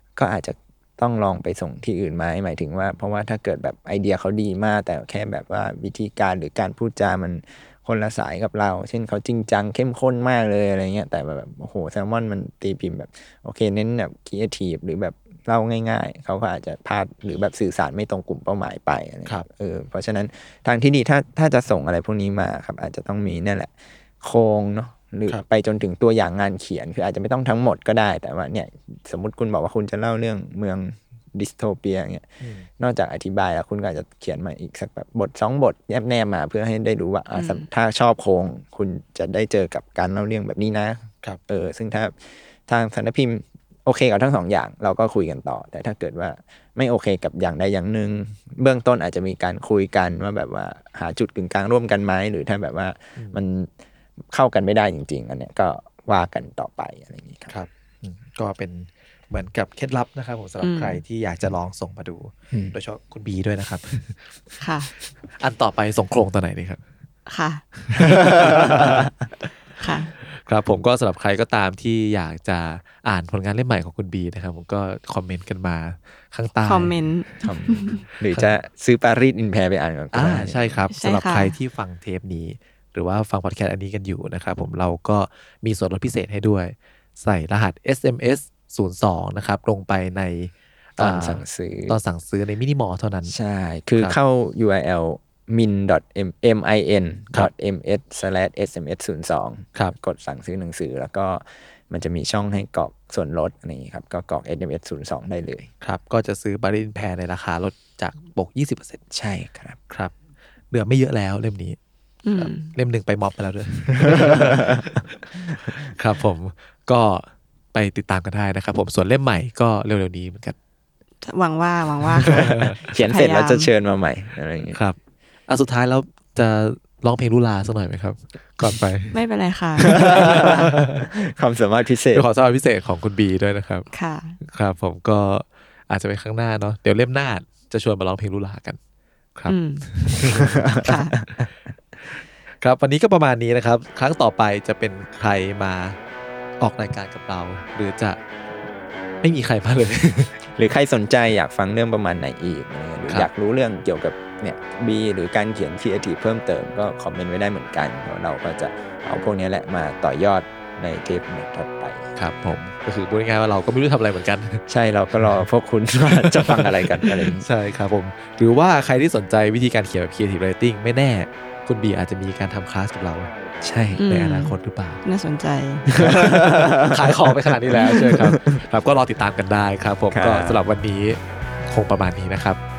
ก็อาจจะต้องลองไปส่งที่อื่นไหมหมายถึงว่า เพราะว่าถ้าเกิดแบบไอเดียเขาดีมาก แต่แค่แบบว่าวิธีการหรือการพูดจามัน คนละสายกับเรา เช่นเขาจริงจังเข้มข้นมากเลยอะไรเงี้ย แต่แบบโอ้โหแซลมอนมันตีพิมพ์แบบ โอเค เน้นแบบค r e เอทีฟหรือแบบเล่าง่าย ๆ เขาก็อาจจะพลาดหรือแบบสื่อสารไม่ตรงกลุ่มเป้าหมายไปอะไเงี้ย ครับ เออเพราะฉะนั้นทางที่ดีถ้าถ้าจะส่งอะไรพวกนี้มาครับ อาจจะต้องมีนั่นแหละ โครงเนาะหรือ ครับ ไปจนถึงตัวอย่างงานเขียน คืออาจจะไม่ต้องทั้งหมดก็ได้ แต่ว่าเนี่ยสมมติคุณบอกว่าคุณจะเล่าเรื่องเมืองดิสโทเปียเนี่ย อืม นอกจากอธิบายแล้วคุณก็อาจจะเขียนมาอีกสักแบบบทสองบทแยบแนมมาเพื่อให้ได้รู้ว่าอ่ะ อืม สำถ้าชอบโครงคุณจะได้เจอกับการเล่าเรื่องแบบนี้นะ ครับ เออซึ่งถ้าทางสำนักพิมพ์โอเคกับทั้งสองอย่างเราก็คุยกันต่อ แต่ถ้าเกิดว่าไม่โอเคกับอย่างใดอย่างหนึ่งเบื้องต้นอาจจะมีการคุยกันว่าแบบว่าหาจุดกึ่งกลางร่วมกันไหมหรือถ้าแบบว่ามันเข้ากันไม่ได้จริง ๆ อันเนี้ยก็ว่ากันต่อไปอะไรอย่างนี้ครับ ครับอืมก็เป็นเหมือนกับเคล็ดลับนะครับผมสำหรับ อืม ใครที่อยากจะลองส่งมาดู อืม โดยเฉพาะคุณบีด้วยนะครับ ค่ะ อันต่อไปส่งโครงตัวไหนดีครับ ค่ะ ค่ะ ครับผมก็สำหรับใครก็ตามที่อยากจะอ่านผลงานเล่มใหม่ของคุณบีนะครับ ผมก็คอมเมนต์กันมาข้างใต้ คอมเมนต์ ครับหรือจะซื้อปารีสอินแพรไปอ่านก่อนก็ อ่า ได้ ใช่ครับ ใช่ สำหรับ ค่ะ ใครที่ฟังเทปนี้ หรือว่าฟังพอดแคสต์อันนี้กันอยู่นะครับผมเราก็มีส่วนลดพิเศษให้ด้วย ใส่รหัส SMS 02นะครับลงไปใน ตอน เ สั่งซื้อ ตอนสั่งซื้อในมินิมอลเท่านั้น ใช่ คือ ครับ เข้า URL min m m i n ms slash sms 0 2 ครับ กดสั่งซื้อหนังสือ แล้วก็มันจะมีช่องให้กรอกส่วนลดอะไรอย่างนี้ครับ ก็กรอก sms 0 2ได้เลย ครับ ก็จะซื้อบารินแพรในราคาลดจากปก 20% ใช่ครับ ครับ เหลือไม่เยอะแล้วเล่มนี้ อื ครับ ม เล่มหนึ่งไปม็อบไปแล้ว ด้วย ครับผมก็ไปติดตามกันได้นะครับผมส่วนเล่มใหม่ก็เร็วๆนี้เหมือนกัน หวังว่าหวังว่าค่ะ เขียนเสร็จแล้ว พยายาม จะเชิญมาใหม่อะไร อย่างนี้ ครับอ่ะสุดท้ายแล้วจะร้องเพลงลูลาสักหน่อยไหมครับ ก่อนไป ไม่เป็นไรค่ะ ความสามารถพิเศษ เป็นขอสำหรับพิเศษของคุณบีด้วยนะครับ ค่ะ ครับผมก็อาจจะไปข้างหน้าเนาะเดี๋ยวเล่มหน้าจะชวนมาร้องเพลงลูลากัน ครับ อืม ค่ะ ครับวันนี้ก็ประมาณนี้นะครับ ครั้งต่อไปจะเป็นใครมาออกรายการกับเรา หรือจะไม่มีใครมาเลย หรือใครสนใจอยากฟังเรื่องประมาณไหนอีกอะไรเงี้ยหรือ ครับ อยากรู้เรื่องเกี่ยวกับเนี่ยบีหรือการเขียนครีเอทีฟเพิ่มเติมก็คอมเมนต์ไว้ได้เหมือนกันแล้วเราก็จะเอาพวกเนี้ยแหละมาต่อยอดในเทปถัดไป ครับผมก็คือพูดง่ายๆว่าเราก็ไม่รู้ทำอะไรเหมือนกัน ใช่เราก็รอพวกคุณ ว่าจะฟังอะไรกันอะไรอย่างงี้ ใช่ครับผม หรือว่าใครที่สนใจวิธีการเขียนแบบ Creative Writing ไม่แน่ คุณบีอาจจะมีการทำคลาสกับเรา ใช่ อืม ในอนาคตหรือเปล่า น่าสนใจ ขายของไปขนาดนี้แล้ว ใช่ครับ ครับก็รอติดตามกันได้ครับผมก็สำหรับวันนี้คงประมาณนี้นะครับ